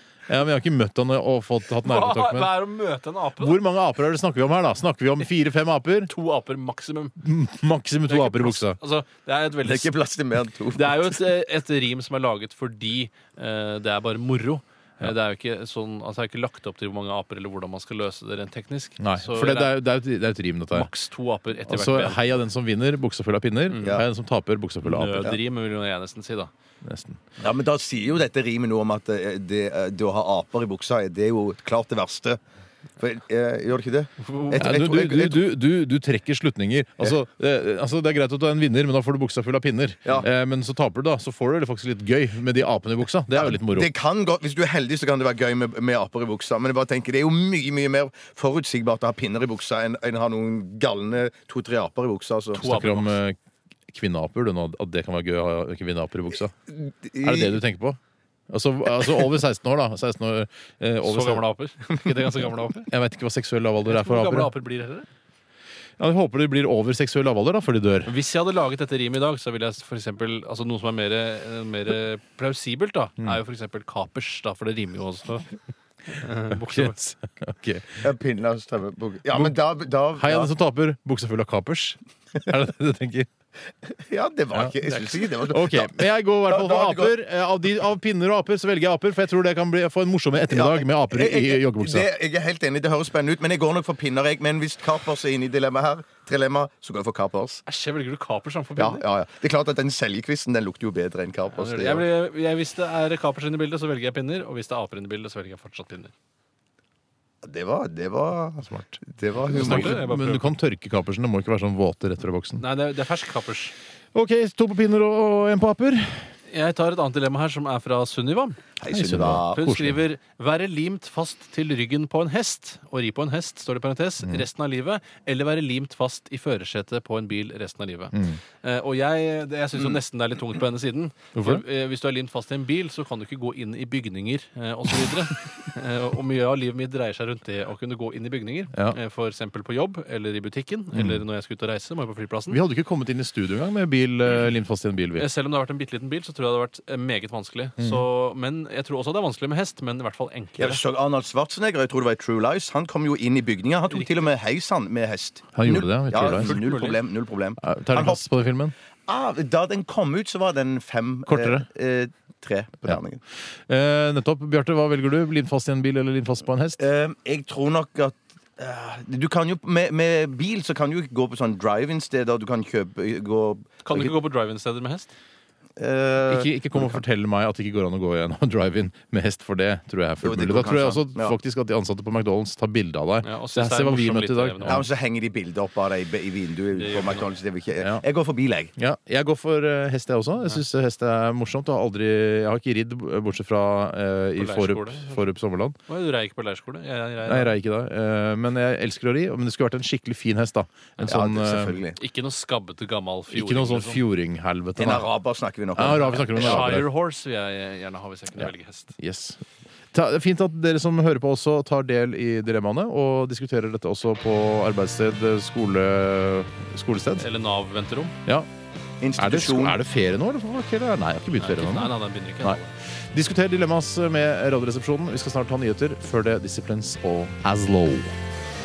ja, men jeg har ikke møtt han og fått, hatt Hva nærkontakt med hva han. er å møte en ape? da? Hvor mange aper er det snakker vi om her? da? Snakker vi om Fire-fem aper? to aper maksimum. Maksimum to aper i buksa. Altså, det er et Det veldig er ikke plass til mer enn to. Det er jo et, eh, et rim som er laget fordi eh, det er bare moro. Eh, Det er jo ikke sånn, altså det er ikke lagt opp til hvor mange aper eller hvordan man skal løse det rent teknisk. Nei, Så for det, det, er, jo- det, er, jo et- det er jo et rim, dette her. maks to aper etter Altså, hvert Mm. ben. Heia den som vinner, buksa full av pinner. Ja. Heia den som taper, buksa full av aper. Nødrim, vil jeg nesten si. da Nesten. Ja, men Da sier jo dette rimet noe om at eh, det, eh, det å ha aper i buksa, eh, det er jo klart det verste. For, eh, gjør det ikke det? Jeg- Ja, jeg du, tror- du, jeg- du, jeg- du, du, du trekker slutninger. Altså, eh, altså, Det er greit at du er en vinner, men da får du buksa full av pinner. Ja. Eh, men så taper du, da. Så får du det faktisk litt gøy med de apene i buksa. Det er jo litt moro. Det kan godt, Hvis du er heldig, så kan det være gøy med, med aper i buksa. Men jeg bare tenker, det er jo mye mye mer forutsigbart å ha pinner i buksa enn enn å ha noen galne to-tre aper i buksa. Altså. To snakker om eh, kvinneaper, du nå. At det kan være gøy å ha kvinneaper i buksa. Er det det du tenker på? Altså, altså over 16 år, da. 16 år, eh, over Så gamle aper. ikke det ganske gamle aper? Jeg vet ikke hva seksuell lavalder er for Hvor gamle aper. aper blir dere? Ja, jeg håper de blir over seksuell lavalder da, før de dør. Hvis jeg hadde laget dette rimet i dag, så ville jeg for eksempel, altså noe som er mer, eh, mer plausibelt, da, Mm. er jo for eksempel kapers. da, For det rimer jo også. Eh, bukser. Yes. Ok. Ja, pinner, strømme, bukser. Ja, men da, da Hei, ja. den som taper. Buksa full av kapers. Er det det du tenker? Ja, det var Ja, ikke Jeg syns ikke det var Ok, men Jeg går i hvert fall Da- da for har du gått- aper. Eh, Av, de, av pinner og aper så velger jeg aper, for jeg tror det kan bli, få en morsom ettermiddag med aper i i joggebuksa. Det- Jeg er helt enig, det høres spennende ut, men jeg går nok for pinner, jeg. Men hvis Kapers er inne i dilemmaet her, trilemma, så går jeg for Kapers. Æsj, jeg velger du kaper framfor Ja, pinner. ja, ja. Det er klart at den selgekvisten den lukter jo bedre enn Ja, Kapers. det gjør det. det Altså, gjør Jeg blir, jeg, hvis det er kapers inne i bildet, så velger jeg pinner. Og hvis det er aper inne i bildet, så velger jeg fortsatt pinner. Det var, det var Smart. Det var humor. Snakker- Jeg bare Men du prøver. kan tørke kapersen. Det må ikke være sånn våte rett fra boksen. Nei, det er, det er fersk kapers. Ok, To på pinner og, og en på aper. Jeg tar et annet dilemma her, som er fra Sunniva. Hei, Sunniva. Hun Koselig. skriver 'være limt fast til ryggen på en hest' og ri på en hest, står det i parentes, Mm. resten av livet, eller være limt fast i førersetet på en bil resten av livet. Mm. Eh, og jeg, det- jeg syns jo nesten det er litt tungt på denne siden. Hvorfor det? For, eh, hvis du er limt fast i en bil, så kan du ikke gå inn i bygninger eh, og så videre. eh, og mye av livet mitt dreier seg rundt det å kunne gå inn i bygninger. Ja. Mm. Eh, for eksempel på jobb, eller i butikken, eller når jeg skal ut og reise, må jeg på flyplassen. Vi hadde ikke kommet inn i studio engang med bil eh, limt fast i en bil. Vi. Eh, Selv om det har vært en bitte liten bil, så tror jeg det har vært eh, meget vanskelig. Mm. Så, men jeg tror også det er vanskelig med hest, men i hvert fall Jeg enklere. så Arnold Schwarzenegger, jeg tror det var i True Lies. Han kom jo inn i bygninga. Han tok til og med heisan med hest. Han gjorde Null- det, i True ja, Lies. Null Fullt mulig. problem. Null problem. Eh, Han hopp- Terningkast på den filmen. ah, da den kom ut, så var den fem Kortere. Eh, eh, tre på Ja. terningen. Eh, nettopp. Bjarte, hva velger du? Limt fast i en bil eller limt fast på en hest? Eh, jeg tror nok at eh, du kan jo, med, med bil så kan du jo ikke gå på sånn drive-in-steder. Du kan kjøpe gå, Kan du ikke gå på drive-in-steder med hest? eh, Ikke, ikke kom og fortell meg at det ikke går an å gå gjennom drive-in med hest, for det tror jeg er Jo, fullt det mulig. går Da tror jeg også kanskje an. Ja. faktisk at de ansatte på McDonald's tar bilde av deg. Ja, og Se synes det er se hva vi morsomt møtte i dag. litt eh, Ja, men så henger de bilder opp av deg i, i vinduet. Det på gjør man. McDonald's, det vil ikke, Ja. Jeg går for bil, jeg. Ja, jeg går for eh, hest, jeg også. Jeg syns hest er morsomt. Og har aldri, jeg har ikke ridd, b- bortsett fra eh, i På Forup, leirskole. Forup sommerland. Å, Du rei ikke på leirskole? Jeg, jeg, Nei, jeg rei ikke da. Eh, men jeg elsker å ri. Men det skulle vært en skikkelig fin hest, da. En Ja, sånn, det- eh, selvfølgelig. Ikke noe skabbete gammel fjord. liksom. ikke noe sånn fjordinghelvete. En nei. araber snakker vi nok Ja, araber snakker vi om en araber. Shire horse vil jeg gjerne ha hvis jeg kunne velge hest. Yes. Ta, det er fint at dere som hører på også tar del i dilemmaene og diskuterer dette også på arbeidssted, skole, skolested. Eller Nav-venterom. Ja. Er, det, Institusjon. er det ferie nå, eller? for folk, eller? Nei, jeg har ikke begynt Nei, ferie nei, ennå. nei, den begynner ikke. Nei. Diskuter dilemmas med Radioresepsjonen. Vi skal snart ta nyheter. Før det Disciplines og Aslow.